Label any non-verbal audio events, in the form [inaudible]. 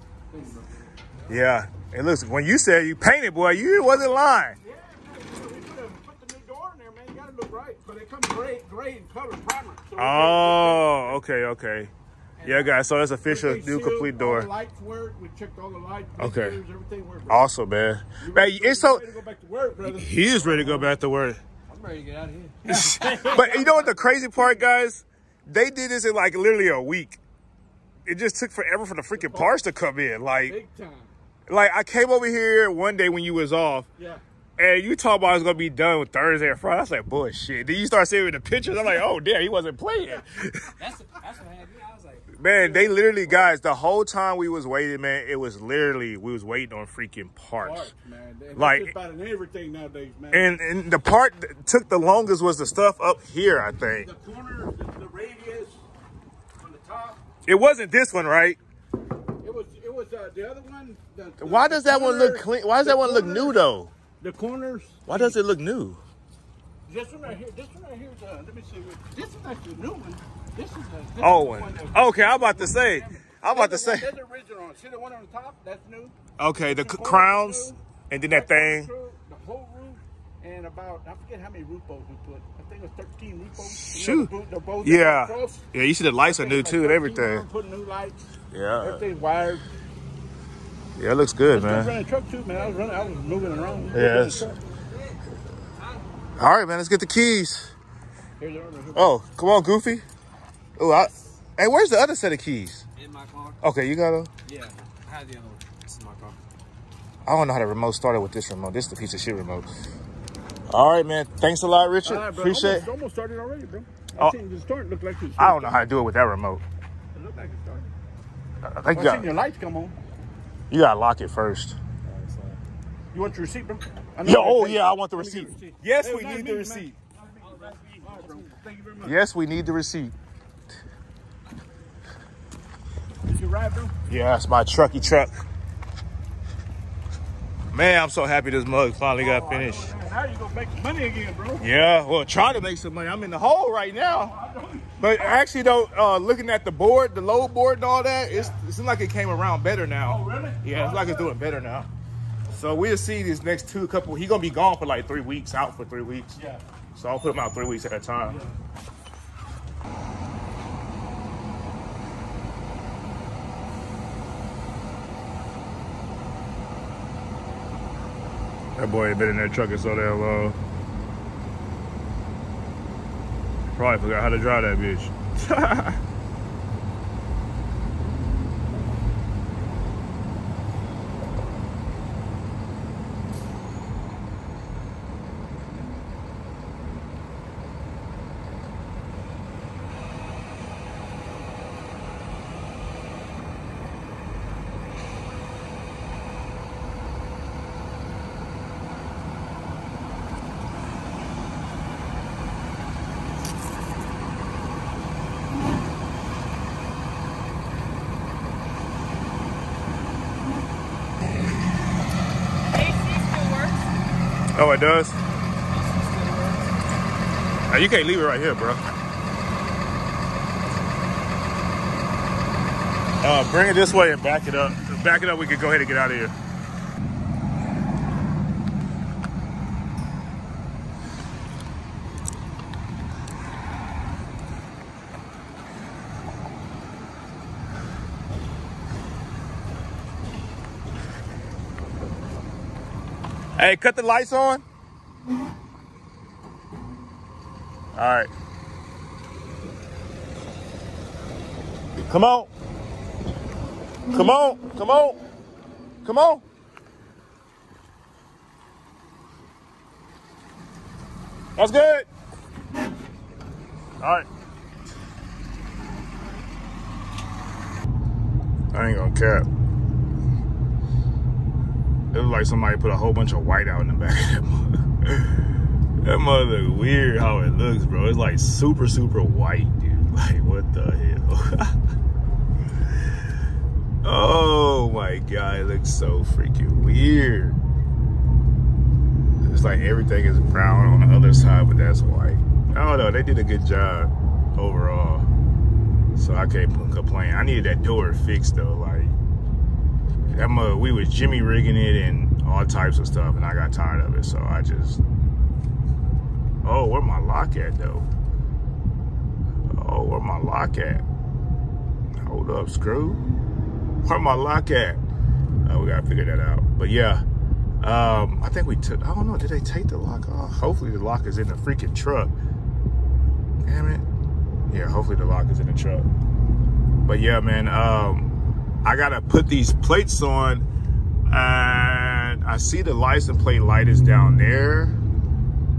Yeah, it looks. When you said you painted, boy, you wasn't lying. Yeah, we put, a, put the new door in there, man. You gotta look right, but it comes gray, gray and color primer. So Oh, okay, okay. Yeah, guys. So it's official, new complete door. lights work. We checked all the lights. Okay. Everything worked. Awesome, man. Man, it's so. you ready to go back to work, brother. He is ready to go back to work. Ready to get out of here. [laughs] But you know what the crazy part, guys? They did this in like literally a week. It just took forever for the freaking oh. parts to come in. Like, like I came over here one day when you was off, Yeah. and you talk about it's gonna be done with Thursday and Friday. I was like, bullshit. Then you start seeing the pictures. I'm like, oh damn, he wasn't playing. That's, that's what had me. I was like, man, they literally, guys, the whole time we was waiting, man, it was literally we was waiting on freaking parts. Parts, man. That's Like- just about in everything nowadays, man. And and the part that took the longest was the stuff up here, I think. the corner, the, the radius on the top. It wasn't this one, right? It was. It was uh, the other one. The, the- Why does that one look clean? Why does that one look new though? the corners. Why does it look new? This one right here. This one right here is. Uh, let me see. What, this is actually a new one. This is Oh, one. Okay, I'm about to say. I'm about to say. That's the original. See the one on the top? That's new. Okay, the The crowns, and then that thing. The whole roof, and about I forget how many roof bolts we put. I think it was 13 roof bolts. You know, Shoot. the Yeah. Yeah, you see the lights are new too and like 13 everything. Putting new lights. Yeah. Everything's wired. Yeah, it looks good, man. I was running a truck too, man. I was running. I was moving around. Yes. All right, man, let's get the keys. Here's the owner. Oh, come on, Goofy. Oh, I, hey, where's the other set of keys? In my car? Okay, you got them. Yeah. I had the other one. This is my car. I don't know how the remote started with this remote. This is the piece of shit remote. All right, man. Thanks a lot, Richard. Right. Appreciate almost, it. almost started already, bro. Oh. I seen the start looked like. I don't know how to do it with that remote. It looked like it started. I think I you seen your lights come on. you got to lock it first. You want your receipt, bro? I Yo, oh yeah, I want the Let me get receipt. receipt. Yes, Hey, we nice need the receipt. man. All right, bro. Thank you very much. Yes, we need the receipt. Did you ride, bro? Yeah, it's my trucky truck. Man, I'm so happy this mug finally got finished. Now you gonna make money again, bro. Yeah, well, trying to make some money. I'm in the hole right now. But actually, though, uh, looking at the board, the load board and all that, it's, it seems like it came around better now. Oh, really? Yeah, it's like it's doing better now. So we'll see these next two couple. He gonna be gone for like three weeks, out for three weeks. Yeah. So I'll put him out three weeks at a time. That boy been in that truck so damn long. Probably forgot how to drive that bitch. [laughs] Oh, it does? Now, you can't leave it right here, bro. Uh, bring it this way and back it up. Back it up, we can go ahead and get out of here. Hey, cut the lights on. All right. Come on. Come on. Come on. Come on. That's good. All right. I ain't gonna cap. It looked like somebody put a whole bunch of white out in the back of [laughs] that mother. that mother look weird how it looks, bro. It's like super, super white, dude. [laughs] Like, what the hell? [laughs] oh my god, it looks so freaking weird. It's like everything is brown on the other side, but that's white. I don't know, they did a good job overall. So I can't complain. I needed that door fixed though, like that mug, we was Jimmy rigging it and all types of stuff, and I got tired of it, so I just. Oh, where my lock at though? Oh, where my lock at? Hold up, screw. Where my lock at? Oh, we gotta figure that out. But yeah, um, I think we took. I don't know. Did they take the lock off? Hopefully, the lock is in the freaking truck. Damn it. Yeah, hopefully the lock is in the truck. But yeah, man. Um, I gotta put these plates on and I see the license plate light is down there.